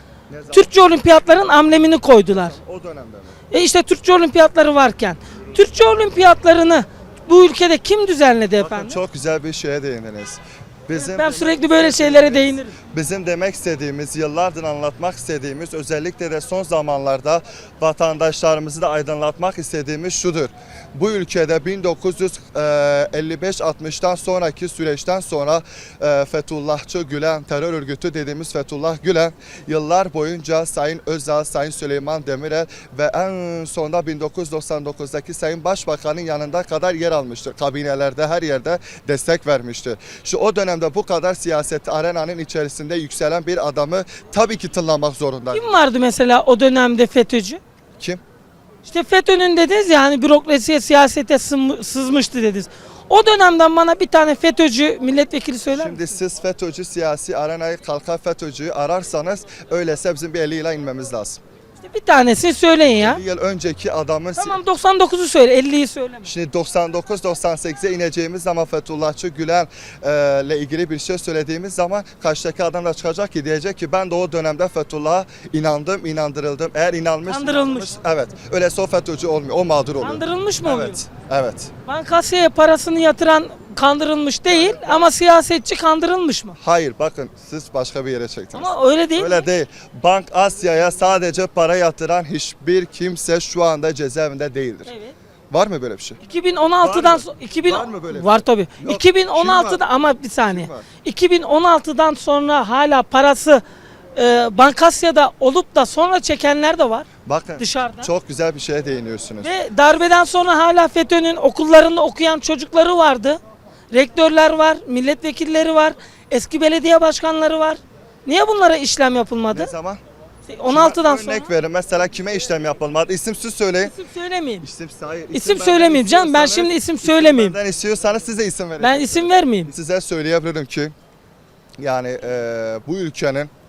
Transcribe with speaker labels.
Speaker 1: Türkçe olimpiyatların amblemini koydular.
Speaker 2: O dönemde mi?
Speaker 1: E işte Türkçe olimpiyatları varken Türkçe olimpiyatlarını bu ülkede kim düzenledi
Speaker 2: Bakın
Speaker 1: efendim?
Speaker 2: çok güzel bir şeye değindiniz. Bizim
Speaker 1: Ben sürekli böyle şeylere değinirim.
Speaker 2: Bizim demek istediğimiz, yıllardır anlatmak istediğimiz, özellikle de son zamanlarda vatandaşlarımızı da aydınlatmak istediğimiz şudur. Bu ülkede 1955-60'tan sonraki süreçten sonra e, Fethullahçı Gülen, terör örgütü dediğimiz Fethullah Gülen yıllar boyunca Sayın Özal, Sayın Süleyman Demirel ve en sonunda 1999'daki Sayın Başbakan'ın yanında kadar yer almıştır. Kabinelerde her yerde destek vermiştir. Şu o dönemde bu kadar siyaset arenanın içerisinde yükselen bir adamı tabii ki tınlamak zorunda.
Speaker 1: Kim vardı mesela o dönemde FETÖ'cü?
Speaker 2: Kim?
Speaker 1: İşte FETÖ'nün dediniz ya hani bürokrasiye siyasete sızm- sızmıştı dediniz. O dönemden bana bir tane FETÖ'cü milletvekili söyler misiniz?
Speaker 2: Şimdi siz FETÖ'cü siyasi arenayı kalkan FETÖ'cüyü ararsanız öyleyse bizim bir 50 yıla inmemiz lazım.
Speaker 1: İşte bir tanesini söyleyin ya.
Speaker 2: 50 yıl önceki adamın
Speaker 1: Tamam 99'u söyle 50'yi söyleme.
Speaker 2: Şimdi 99-98'e ineceğimiz zaman Fethullahçı Gülen e, ile ilgili bir şey söylediğimiz zaman karşıdaki adam da çıkacak ki diyecek ki ben de o dönemde Fethullah'a inandım, inandırıldım. Eğer inanmış,
Speaker 1: Kandırılmış.
Speaker 2: inanmış- evet. Öyleyse o FETÖ'cü olmuyor, o mağdur oluyor.
Speaker 1: Kandırılmış mı oluyor?
Speaker 2: Evet, evet.
Speaker 1: Bankasya parasını yatıran kandırılmış değil ama siyasetçi kandırılmış mı?
Speaker 2: Hayır bakın siz başka bir yere çektiniz.
Speaker 1: Ama öyle değil.
Speaker 2: Öyle değil. Bank Asya'ya sadece para yatıran hiçbir kimse şu anda cezaevinde değildir.
Speaker 1: Evet.
Speaker 2: Var mı böyle bir şey?
Speaker 1: 2016'dan
Speaker 2: Var mı?
Speaker 1: sonra 2000
Speaker 2: Var mı böyle bir
Speaker 1: Var
Speaker 2: şey?
Speaker 1: tabii.
Speaker 2: Yok.
Speaker 1: 2016'da
Speaker 2: Kim var?
Speaker 1: ama bir saniye.
Speaker 2: Kim var?
Speaker 1: 2016'dan sonra hala parası e, Bankasya'da olup da sonra çekenler de var
Speaker 2: Bakın
Speaker 1: dışarıda.
Speaker 2: çok güzel bir şeye değiniyorsunuz.
Speaker 1: Ve darbeden sonra hala FETÖ'nün okullarında okuyan çocukları vardı. Rektörler var, milletvekilleri var, eski belediye başkanları var. Niye bunlara işlem yapılmadı?
Speaker 2: Ne zaman?
Speaker 1: 16'dan
Speaker 2: Kime
Speaker 1: sonra.
Speaker 2: Örnek verin mesela kime işlem yapılmadı? İsim siz söyleyin.
Speaker 1: İsim söylemeyeyim.
Speaker 2: İsim, hayır,
Speaker 1: İsim
Speaker 2: benden
Speaker 1: söylemeyeyim canım, ben şimdi isim söylemeyeyim.
Speaker 2: Benden istiyorsanız size isim verin.
Speaker 1: Ben isim vermeyeyim.
Speaker 2: Size söyleyebilirim ki yani eee, bu ülkenin